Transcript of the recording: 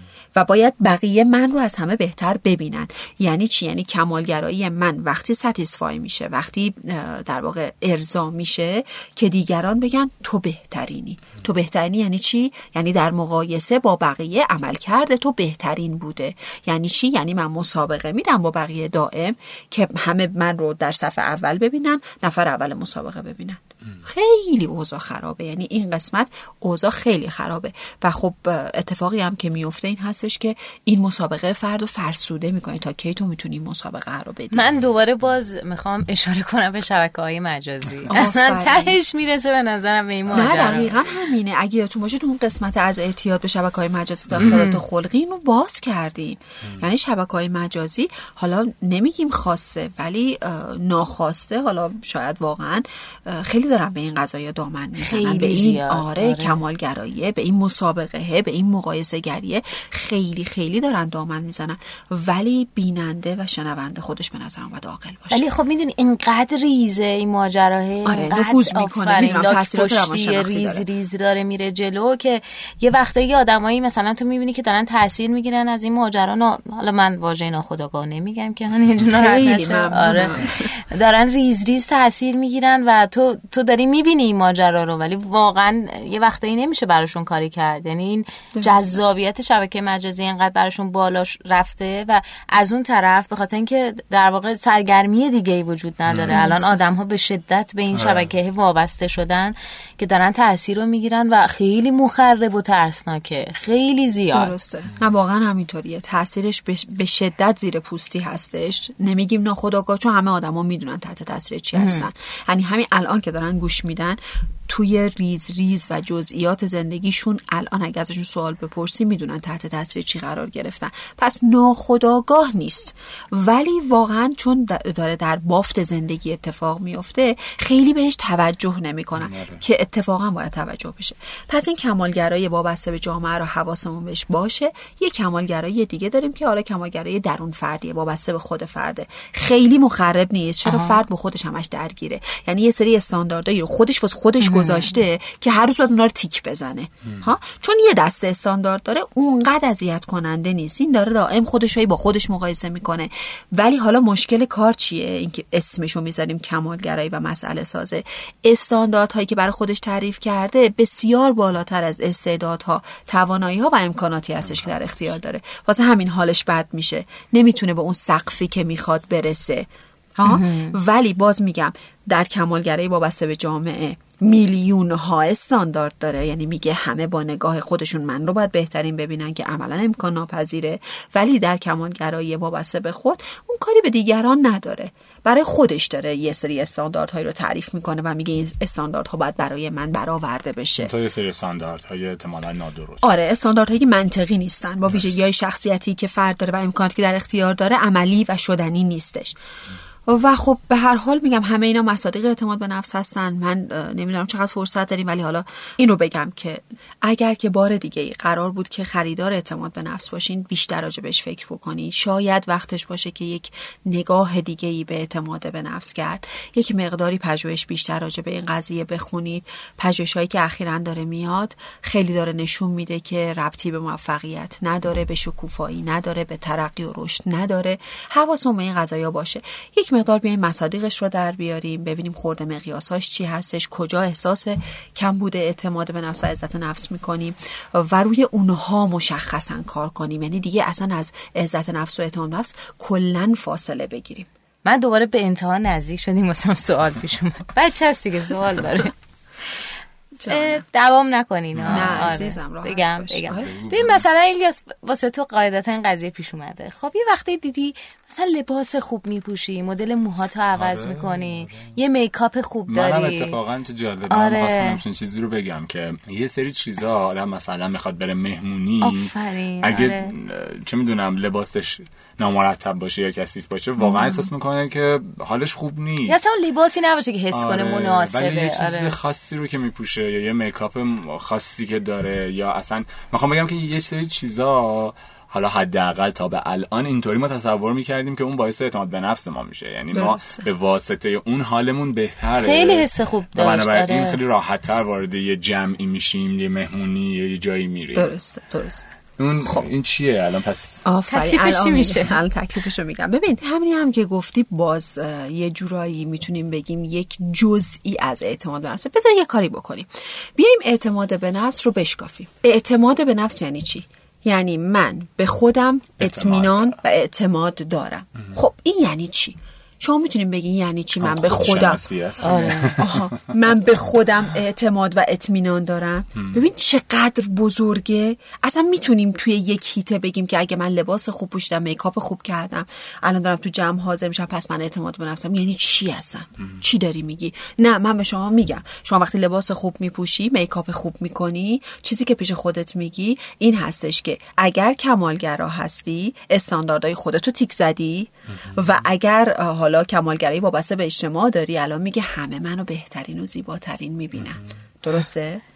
و باید بقیه من رو از همه بهتر ببینن. یعنی چی؟ یعنی کمالگرایی من وقتی ستیسفای میشه وقتی در واقع ارضا میشه که دیگران بگن تو بهترینی. تو بهترینی یعنی چی؟ یعنی در مقایسه با بقیه عمل کرده تو بهترین بوده. یعنی چی؟ یعنی من مسابقه میدم با بقیه دائم که همه من رو در صفحه اول ببینن نفر اول مسابقه ببینن. خیلی اوضاع خرابه. یعنی این قسمت اوضاع خیلی خرابه. و خب اتفاقی هم که میفته این هستش که این مسابقه فرد و فرسوده می‌کنه تا کی تو می‌تونی مسابقه رو بدی. من دوباره باز می‌خوام اشاره کنم به شبکه های مجازی. اصلا تهش می‌رسه به نظرم به این نه دقیقا همینه. اگه یادتون باشه تو اون قسمت از اعتیاد به شبکه های مجازی داخل خلقی رو باز کردیم. یعنی شبکه های مجازی حالا نمیگیم خاصه ولی ناخواسته حالا شاید واقعا خیلی دارن به این قضايا دامن می‌زنن به این آره, آره. کمالگراییه به این مسابقه به این مقایسه گریه خیلی خیلی دارن دامن می‌زنن. ولی بیننده و شنونده خودش به نظرم باید عاقل باشه. ولی خب می‌دونی اینقدر ریزه این ماجراه آره نفوذ می‌کنه. می‌دونم تاثیرات ریز داره. ریز داره میره جلو که یه وقتایی آدمایی مثلا تو می‌بینی که دارن تاثیر می‌گیرن از این ماجرا. حالا من واژه ناخودآگاه نمیگم که خیلی آره. دارن ریز ریز تاثیر می‌گیرن و تو تو تو داری می‌بینی این ماجرا رو ولی واقعا یه وقتایی نمیشه براشون کاری کرد. یعنی این جذابیت شبکه مجازی اینقدر براشون بالا رفته و از اون طرف به خاطر اینکه در واقع سرگرمی دیگه ای وجود نداره. الان آدم ها به شدت به این آره. شبکه وابسته شدن که دارن تاثیر رو می‌گیرن و خیلی مخرب و ترسناکه. خیلی زیاد. درسته. نه واقعا همینطوریه. تاثیرش به شدت زیر پوستی هستش. نمیگیم ناخداگاه چون همه آدما می‌دونن تحت تاثیر چی هستن. یعنی همین الان که دارن گوش میدن توی ریز ریز و جزئیات زندگیشون الان اگه ازشون سوال بپرسی می‌دونن تحت تاثیر چی قرار گرفتن. پس ناخداگاه نیست. ولی واقعا چون داره در بافت زندگی اتفاق میفته خیلی بهش توجه نمی‌کنن. که اتفاقا باید توجه بشه. پس این کمالگرایی وابسته به جامعه رو حواسمون بهش باشه. یه کمالگرایی دیگه داریم که حالا کمالگرایی درون فردیه وابسته به خود فرده. خیلی مخرب نیست. چرا فرد به خودش همش درگیره؟ یعنی یه سری استانداردهایی رو خودش واسه خودش گذاشته که هر روز باید اونا رو تیک بزنه. ها؟ چون یه دسته استاندارد داره اونقدر اذیت کننده نیست. این داره دائم خودش با خودش مقایسه می‌کنه. ولی حالا مشکل کار چیه؟ اینکه اسمشو می‌ذاریم کمالگرایی و مسئله سازه. استانداردهایی که برای خودش تعریف کرده بسیار بالاتر از استعدادها توانایی ها و امکاناتی هستش که در اختیار داره. واسه همین حالش بد میشه. نمی‌تونه به اون سقفی که می‌خواد برسه. ها؟ ولی باز میگم در کمالگرایی وابسته به جامعه میلیون ها استاندارد داره. یعنی میگه همه با نگاه خودشون من رو باید بهترین ببینن که عملا امکان ناپذیره. ولی در کمالگرایی وابسته به خود اون کاری به دیگران نداره. برای خودش داره یه سری استانداردهایی رو تعریف می‌کنه و میگه این استانداردها باید برای من برآورده بشه. تو یه سری استانداردهای احتمالاً نادرست. آره استانداردهایی منطقی نیستن. با ویژگی های شخصیتی که فرد داره و امکاناتی که در اختیار داره عملی و شدنی نیستش. و خب به هر حال میگم همه اینا مصادیق اعتماد به نفس هستن. من نمی‌دونم چقدر فرصت داریم ولی حالا اینو بگم که اگر که بار دیگه ای قرار بود که خریدار اعتماد به نفس باشین بیشتر راجع بهش فکر بکنید شاید وقتش باشه که یک نگاه دیگه ای به اعتماد به نفس کرد. یک مقداری پژوهش بیشتر راجع به این قضیه بخونید. پژوهش هایی که اخیرا داره میاد خیلی داره نشون میده که ربطی به موفقیت نداره به شکوفایی نداره به ترقی و رشد نداره. حواسمون به این قضايا باشه. یک مقدار بیایم مصادیقش رو در بیاریم ببینیم خورده مقیاساش چی هستش کجا احساس کم بوده اعتماد به نفس و عزت نفس می‌کنیم و روی اونها مشخصا کار کنیم. یعنی دیگه اصلا از عزت نفس و اعتماد نفس کلا فاصله بگیریم. من دوباره به انتها نزدیک شدیم مثلا سوال پیش اومد. بچه هست دیگه سوال داره. دوام نکنین نه آره. بگم بگم ببین مثلا الیاس واسه تو قاعدتا این قضیه پیش اومده خب یه وقتی دیدی مثلا لباس خوب میپوشی مدل موهاتو عوض آره. می‌کنی یه میکاپ خوب داری منم اتفاقا تو جالبه آره. همچین چیزی رو بگم که یه سری چیزا آدم مثلا می‌خواد بره مهمونی آفرین. اگه آره. چه می‌دونم لباسش نامرتب باشه یا کثیف باشه واقعا احساس می‌کنه که حالش خوب نیست یا اصلا لباسی نباشه که حس آره. کنه مناسبه ولی یه چیز آره. خاصی رو که میپوشه یا یه میکاپ خاصی که داره یا اصلا می‌خوام بگم که یه سری چیزا حالا حداقل تا به الان اینطوری ما تصور می‌کردیم که اون باعث اعتماد به نفس ما میشه. یعنی ما به واسطه اون حالمون بهتره. خیلی حس خوب داشت این خیلی راحت تر وارد یه جمعی میشیم یه مهمونی یه جایی میریم. درسته درسته. اون خب. این چیه الان؟ پس تکلیفش میشه؟ الان تکلیفشو میگم. ببین همینی هم که گفتی باز یه جورایی می‌تونیم بگیم یک جزئی از اعتماد به نفس. بذار یه کاری بکنیم. بیایم اعتماد به نفس رو بشکافیم. اعتماد به نفس یعنی چی؟ یعنی من به خودم اطمینان و اعتماد دارم. خب این یعنی چی؟ شما می‌تونیم بگین یعنی چی؟ من به خودم. آره. من به خودم اعتماد و اطمینان دارم. ببین چقدر بزرگه. اصلا می‌تونیم توی یک هیته بگیم که اگه من لباس خوب پوشیدم میکاپ خوب کردم الان دارم تو جمع حاضر میشم پس من اعتماد به نفسم. یعنی چی اصلا؟ چی داری میگی؟ نه من به شما میگم. شما وقتی لباس خوب میپوشی میکاپ خوب می‌کنی چیزی که پیش خودت میگی این هستش که اگر کمالگرا هستی استانداردهای خودتو تیک زدی و اگر حالا کمالگرایی وابسته به اجتماع داری الان میگه همه منو بهترین و زیباترین می‌بینن. درسته؟